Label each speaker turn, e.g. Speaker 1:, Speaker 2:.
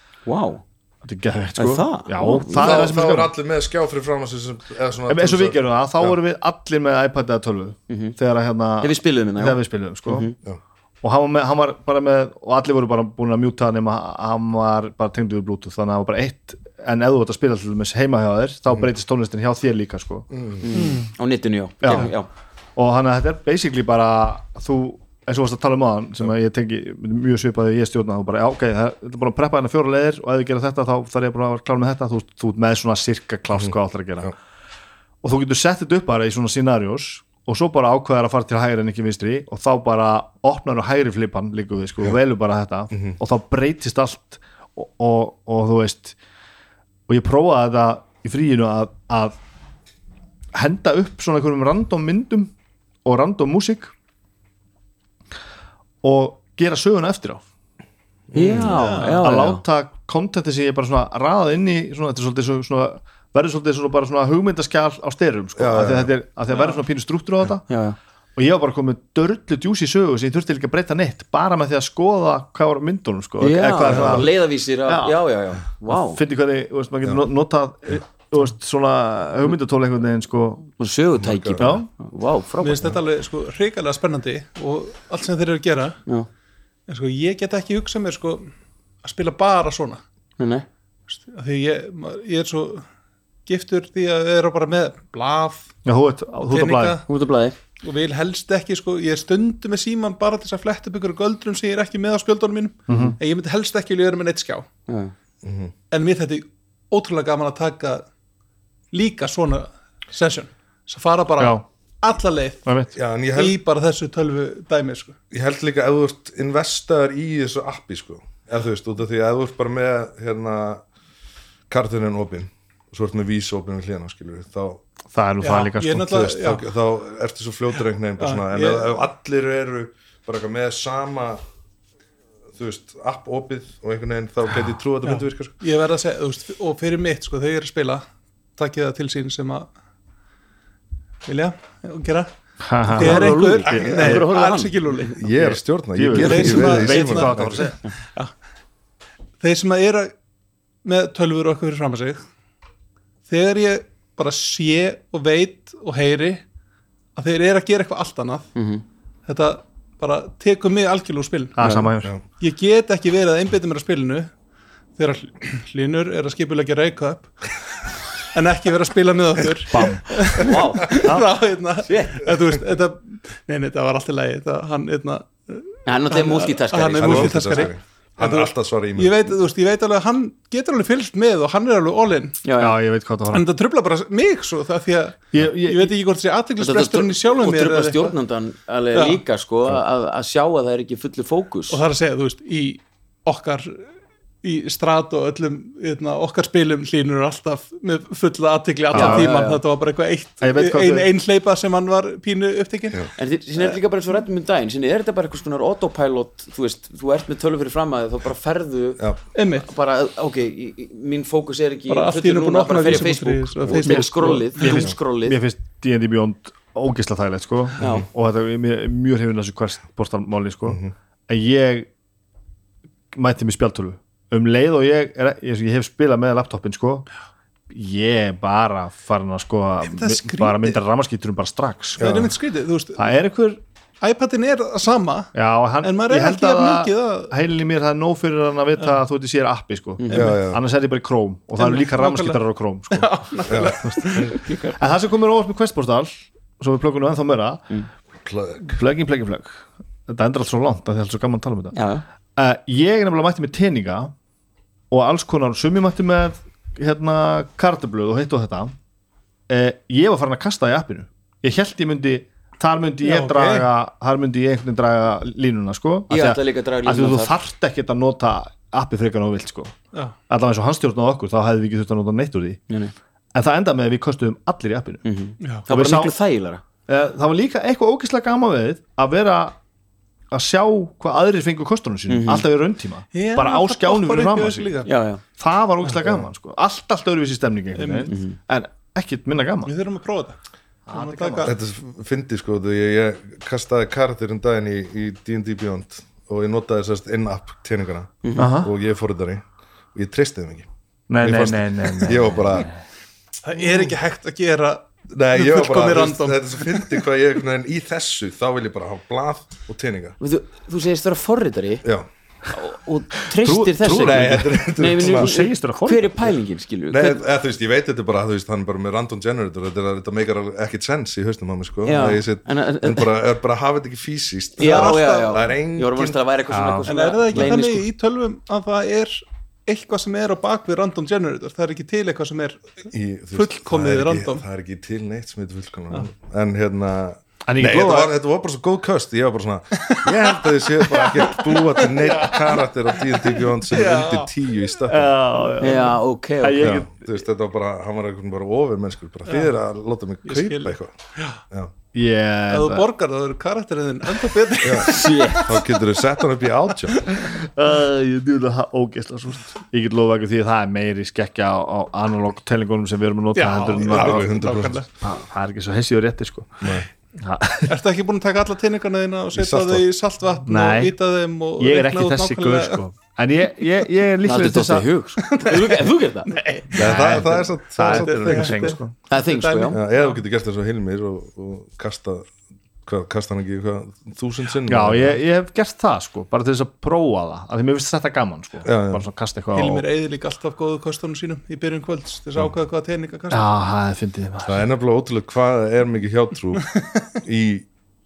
Speaker 1: wow,
Speaker 2: þetta er gerðið,
Speaker 1: Er
Speaker 2: sko
Speaker 1: það?
Speaker 2: Já,
Speaker 1: Ó,
Speaker 2: það
Speaker 3: þá,
Speaker 2: er það sem
Speaker 3: þá
Speaker 2: er
Speaker 3: er
Speaker 2: skjá
Speaker 3: allir með skjá fyrir fram sem, eða svona
Speaker 2: Ef eins og við
Speaker 3: til þess
Speaker 2: gerum það, þá
Speaker 3: Já. Mhm.
Speaker 2: vorum við allir með iPad eða tölvu þegar að hérna
Speaker 1: Þegar við spiluðum hérna, já.
Speaker 2: þegar við spiluðum, sko
Speaker 3: Já.
Speaker 2: og hann var, með, hann var bara með og allir voru bara búin að mjúta nema hann var bara tengdu við bluetooth þannig að það var bara eitt en ef þú vart að spila allir með heima hjá þér þá breytist tónlistin hjá þér líka, sko
Speaker 1: á netinu, já.
Speaker 2: Já.
Speaker 1: Gerðu, já.
Speaker 2: og hann að þetta er basically bara þú, eins og varst að tala um aðan sem að ég tengi mjög svipaði ég stjórna þú bara, já, ok, það þetta er bara að preppa hérna fjóra leiðir og ef þú gerir þetta þá þarf ég bara að vera klár með þetta þú, þú ert með svona sirka klárt hvað átlar að gera og þú getur sett þetta upp bara í svona scenarios og svo bara ákveðar að fara til hægri en ekki vinstri og þá bara opnar og hægri flipan líka við, sko, og velur bara þetta og þá breytist allt og, og, og þú veist og ég prófaði þetta í fríinu að, að henda upp svona einhverjum random myndum og random músík og gera söguna eftir á
Speaker 1: Já, já,
Speaker 2: Mm. að
Speaker 1: já.
Speaker 2: láta kontenti sem ég bara svona raða inn í svona, þetta er svolítið svo- svona verður svolítið svona bara svona hugmyndaskjál á styrum sko, af því að þetta er, af því að verður svona pínu strúktur á þetta
Speaker 1: Já, já.
Speaker 2: og ég var bara komið dörlu djúsi sögu sem ég þurfti líka að breyta neitt bara með því að skoða hvað var á myndunum sko,
Speaker 1: Já,
Speaker 2: eða hvað er
Speaker 1: já,
Speaker 2: svona-
Speaker 1: leiðavísir að,
Speaker 2: Já.
Speaker 1: já, já, já, vá
Speaker 2: finna hvernig, þú veist, maður getur no- notað eh, þú veist, svona hugmyndatóla einhvern veginn sko,
Speaker 1: Svona sögutæki
Speaker 2: já,
Speaker 1: bara, vá,
Speaker 4: Mér
Speaker 1: frábært
Speaker 4: finnst þetta alveg sko hrikalega spennandi og allt sem þeir eru að gera
Speaker 1: Já,
Speaker 4: en sko ég get ekki hugsað mér sko að spila bara svona
Speaker 1: nei, nei,
Speaker 4: Veist, af því ég, ma- ég er svo giftur því að við erum bara með blaf
Speaker 2: já, þú veit, þú ert að blæði
Speaker 4: peninga
Speaker 1: út af blæði
Speaker 4: og vil helst ekki sko, ég er stundum með síman bara til þess að fletta upp ykkur göldrum sem ég er ekki með á spjöldunum mínum en ég myndi helst ekki vilja vera með neitt skjá
Speaker 1: Já,
Speaker 4: en mér þetta er ótrúlega gaman að taka líka svona session, svo fara bara
Speaker 2: Já.
Speaker 4: alla leið
Speaker 2: Einmitt.
Speaker 3: Já, en ég held,
Speaker 4: í bara þessu tölvu dæmi sko.
Speaker 3: ég held líka ef þú ert investaður í þessu appi sko, ef þú veist, út af því að ef þú ert bara með hérna kartunin opinn, og svo ert með vís opinn við hlýðan, skilur við, þá
Speaker 2: það er nú
Speaker 4: Já,
Speaker 2: það líka
Speaker 4: ég
Speaker 2: sko.
Speaker 4: er náttúrulega-
Speaker 3: þú veist,
Speaker 4: já.
Speaker 3: þá, þá ertu svo fljótur einhvern veginn bara
Speaker 4: Já,
Speaker 3: svona, en
Speaker 4: ég-
Speaker 3: ef, ef allir eru bara eitthvað með sama þú veist, app opið og einhvern veginn, þá geti ég trú að þetta myndi virka sko.
Speaker 4: ég verð að segja, þú veist, og fyrir mitt sko, þau eru að spila, takkið það til sín sem að vilja og gera þegar
Speaker 1: Lúlli
Speaker 4: einhver,
Speaker 1: ekki? Af hverju
Speaker 4: nei,
Speaker 1: horfðu á hann?
Speaker 4: alls ekki lúli
Speaker 3: ég er að stjórna, ég
Speaker 2: Ég
Speaker 3: ger
Speaker 4: veit
Speaker 3: ekki
Speaker 4: sem að-
Speaker 3: veð
Speaker 4: veit
Speaker 3: í
Speaker 2: veit hvað
Speaker 3: símanum.
Speaker 2: það var að segja
Speaker 4: þeir sem að eru með tölvur og okkur fyrir fram að sig þegar ég bara sé og veit og heyri að þeir eru að gera eitthvað allt annað
Speaker 2: Mhm.
Speaker 4: -hmm. þetta bara tekur mig algjörlega úr spil
Speaker 2: það er sama hjá
Speaker 3: já.
Speaker 2: mér
Speaker 4: ég get ekki verið að einbytta mér að spilinu þegar hl- hlynur er að skipulegja reykjöp en ekki vera að spila með okkur
Speaker 2: Bam.
Speaker 1: Vá,
Speaker 4: frá hérna
Speaker 1: shit.
Speaker 4: en, þú veist, þetta, nein, þetta var alltaf lægi þetta, hann, hérna,
Speaker 1: Hann náttúrulega sko. er
Speaker 4: Hann
Speaker 1: multitaskari
Speaker 4: er
Speaker 3: Hann er
Speaker 4: multitaskari.
Speaker 3: multitaskari. Hann er alltaf svara í
Speaker 4: ég,
Speaker 3: mig
Speaker 4: veit, þú veist, ég veit alveg að hann getur alveg fylgst með og hann er alveg all in
Speaker 1: Já,
Speaker 2: já,
Speaker 1: já
Speaker 2: ég veit hvað það var
Speaker 4: en þetta trubla bara mig svo það því að ég,
Speaker 2: Ég- ég-
Speaker 4: veit ekki hvort þessi aðteglisbresturinn í
Speaker 1: og
Speaker 4: sjálfum mér
Speaker 1: tröfla
Speaker 4: eða eitthvað.
Speaker 1: stjórnandan alveg
Speaker 4: Já.
Speaker 1: líka sko að, að sjá að það er ekki fullu fókus
Speaker 4: og það er að segja, þú veist, í okkar í strat og öllum eitna, okkar spilum hlínur alltaf með fulla aðtegli
Speaker 2: Já,
Speaker 4: allan
Speaker 2: já,
Speaker 4: tíman
Speaker 1: já.
Speaker 4: þetta var bara eitthvað
Speaker 2: Ég veit
Speaker 4: eitt
Speaker 2: hvað
Speaker 4: ein,
Speaker 2: þú-
Speaker 4: ein hleypa sem hann var pínu upptekinn
Speaker 3: Já.
Speaker 1: En þið- sinni er þetta líka bara eins og rættum um daginn sinni er þetta bara eitthvað svona autopilot þú veist, þú ert með tölvu fyrir fram að þið þá bara ferðu
Speaker 3: Já,
Speaker 4: einmitt,
Speaker 1: bara, ok, í- í- mín fókus er ekki
Speaker 4: Bara allt í
Speaker 1: fullur
Speaker 4: einu búin
Speaker 1: núna,
Speaker 4: að opna
Speaker 1: bara fyrir
Speaker 4: vísi.is
Speaker 1: Facebook
Speaker 4: og
Speaker 1: og
Speaker 4: Facebook.
Speaker 1: fyrir skrollið, doomskrollið
Speaker 2: mér finnst D&D Beyond ógisla þægilegt sko
Speaker 1: Já.
Speaker 2: og þetta er mér- mjög hefinn þessu kvartbortarmáli sko
Speaker 3: Mhm.
Speaker 2: en ég mætti mér spjaltölu um leið og ég, er, ég, ég hef spilað með laptopin sko ég er bara farin að sko að
Speaker 4: það er
Speaker 2: mi-
Speaker 4: skrítið.
Speaker 2: bara mynda rammaskýturum bara strax
Speaker 4: það
Speaker 2: sko.
Speaker 4: er einmitt skrítið þú veist,
Speaker 2: það er einhver
Speaker 4: iPadin er það sama
Speaker 2: Já, hann,
Speaker 4: En maður er
Speaker 2: ég held
Speaker 4: ekki jafn
Speaker 2: að
Speaker 4: mikið að-
Speaker 2: heilin í mér það er nóg fyrir hann að vita að þú ert í sér appi sko.
Speaker 3: Mm-hmm. já, já.
Speaker 2: annars er ég bara í króm og það eru líka
Speaker 4: Nákvæmlega.
Speaker 2: ramaskýtarar á króm sko. en það sem komur óvart með questbórstal svo við plöggum nú ennþá meira
Speaker 3: Mm. Plug.
Speaker 2: plöggin, plöggin, plögg þetta endur allt svo langt að það er allt svo gaman að tala um þetta
Speaker 1: já,
Speaker 2: uh, ég er nefnilega mætti með teninga og alls konar sumi mætti með hérna kartabluð og heitt og þetta uh, ég var farin að kasta í appinu ég held ég myndi þar myndi ég
Speaker 4: Já, ok.
Speaker 2: draga þar myndi ég einhvern veginn draga línuna sko Af
Speaker 1: Ég
Speaker 2: því
Speaker 1: ætla líka að draga
Speaker 2: af því
Speaker 1: línuna
Speaker 2: þú
Speaker 1: þar.
Speaker 2: þarft ekkert að nota appi frekar og vilt sko
Speaker 4: já,
Speaker 2: allavega eins og hann stjórnaði okkur þá hefði við ekki þurft að nota neitt úr því
Speaker 1: nei, Mhm. nei.
Speaker 2: en það endaði með að við kostuðum allir í appinu mm -hmm.
Speaker 4: já,
Speaker 1: það
Speaker 2: við
Speaker 1: var
Speaker 2: sá-
Speaker 1: miklu þægilega
Speaker 2: Eh, það var líka eitthvað ógeðslega gaman við að vera að sjá hvað aðrir fengur kostunum sínum alltaf í rauntíma,
Speaker 4: Já,
Speaker 2: bara á
Speaker 4: það
Speaker 2: skjánum
Speaker 4: poppar
Speaker 2: fyrir
Speaker 4: upp í
Speaker 2: fram að
Speaker 4: þessu
Speaker 2: sig
Speaker 4: líka.
Speaker 1: já, já,
Speaker 2: það var ógeðslega gaman, sko. allt alltaf öðruvísi stemning mm -hmm. en ekkert minna gaman
Speaker 4: við þurfum að prófa þetta Þurfum að taka-
Speaker 3: Þetta fyndi sko, því ég, ég kastaði karakterinn daginn í, í D&D Beyond og ég notaði sérst in-app tjeningana
Speaker 1: Mhm.
Speaker 2: Aha.
Speaker 3: og ég er forritari og ég treysti þeim ekki
Speaker 2: nei,
Speaker 3: Mér
Speaker 2: nei,
Speaker 3: fannst-
Speaker 2: nei, nei, nei.
Speaker 3: Ég var bara,
Speaker 4: það er ekki hægt að gera
Speaker 3: nei, ég var bara
Speaker 4: Fullkomið
Speaker 3: þú veist,
Speaker 4: random.
Speaker 3: Þetta er svo fyndi hvað ég, en í þessu þá vil ég bara hafa blað og tjeninga
Speaker 1: Við þú, þú segist vera forritari
Speaker 3: Já,
Speaker 1: og treystir
Speaker 2: Trú-
Speaker 1: þess
Speaker 2: trú-
Speaker 1: ekki.
Speaker 3: nei, þetta er- þetta
Speaker 1: Nei,
Speaker 3: er
Speaker 1: minn,
Speaker 3: svona-
Speaker 2: Þú segist vera forritari.
Speaker 1: hver er pælingin skilju
Speaker 3: Nei, eða, þú veist, ég veit þetta bara, þú veist, hann er bara með random generator, þetta, er, þetta meikar alveg ekkit sens í haustum á mig, sko,
Speaker 1: Já.
Speaker 3: Að ég set,
Speaker 1: En-
Speaker 3: en,
Speaker 1: en-
Speaker 3: bara, er bara að hafa þetta ekki fysiskt,
Speaker 1: já, já,
Speaker 3: það er
Speaker 1: já,
Speaker 3: alltaf, það er
Speaker 1: ég var að vonast
Speaker 3: engin,
Speaker 1: að það væri eitthvað svona, eitthvað
Speaker 4: en er það ekki
Speaker 1: leyni,
Speaker 4: þannig
Speaker 1: sko.
Speaker 4: í tölvum að það er eitthvað sem er á bakvið random generator það er ekki til eitthvað sem er
Speaker 3: í, þú
Speaker 4: Fullkomið
Speaker 3: það er ekki-
Speaker 4: random. Ah.
Speaker 3: það er ekki til neitt sem heitir fullkomið random en hérna
Speaker 2: En ég
Speaker 3: Nei,
Speaker 2: get lofað-
Speaker 3: þetta var, þetta var bara svo góð köst ég var bara svona, ég held að þið séu bara ekki að búa til neitt karakter á D&D Beyond sem er undir tíu í stökkum
Speaker 2: já,
Speaker 1: já, ok,
Speaker 2: ég
Speaker 1: ok
Speaker 3: Já,
Speaker 2: get-
Speaker 3: þú veist, þetta var bara, hann var einhvern bara ofið mennskur, bara þið er að láta mig
Speaker 4: Ég skil.
Speaker 3: kaupa eitthvað Já.
Speaker 2: ég
Speaker 4: ef þú borgar það eru karakterinn þinn enda betri
Speaker 1: shit
Speaker 3: þá getur þau sett hann upp í átjá
Speaker 2: Æ, ég dýla það ógeðslega svort ég get lofa ekki því að það er meiri skekkja á, á analog tellingunum sem við erum að nota
Speaker 4: Já,
Speaker 2: heldur en-
Speaker 4: já,
Speaker 3: alveg 100%
Speaker 4: nákvæmlega.
Speaker 2: Þa- það er ekki svo hessi og rétti sko Ha,
Speaker 4: Ertu ekki búin að taka alla teiningana þína og setja
Speaker 3: saltvatn.
Speaker 4: þau í saltvatn
Speaker 2: Nei.
Speaker 4: og íta þeim og
Speaker 2: ég er
Speaker 4: reikna
Speaker 2: ekki
Speaker 4: út
Speaker 2: þessi guð
Speaker 4: nákvæmlega-
Speaker 2: sko en ég, ég, ég er
Speaker 1: Náttúrulega
Speaker 2: líklega
Speaker 1: þetta í hug sko. Þú- ef Þú getur það
Speaker 3: Nei, það, það er satt það
Speaker 2: það
Speaker 3: er satt
Speaker 2: er ekki seng sko
Speaker 1: Það er þing sko, já
Speaker 3: Já, eða þú getur gert þessu Hilmir og, og kasta hvað, kasta hann ekki, hvað, þúsund sinn
Speaker 2: já, ég, ég hef gert það sko bara til þess að prófa það, af því mér finnst þetta gaman sko
Speaker 3: Já, já.
Speaker 2: bara svona kasta eitthvað á
Speaker 4: Hilmir eigði líka alltaf góðu kostunum sínum í byrjun kvölds til þess að ákvæða hvaða teininga
Speaker 2: já,
Speaker 4: kasta
Speaker 2: það er fyndið maður.
Speaker 3: Það er nefnilega ótrúlega hvað það er mikið hjátrú í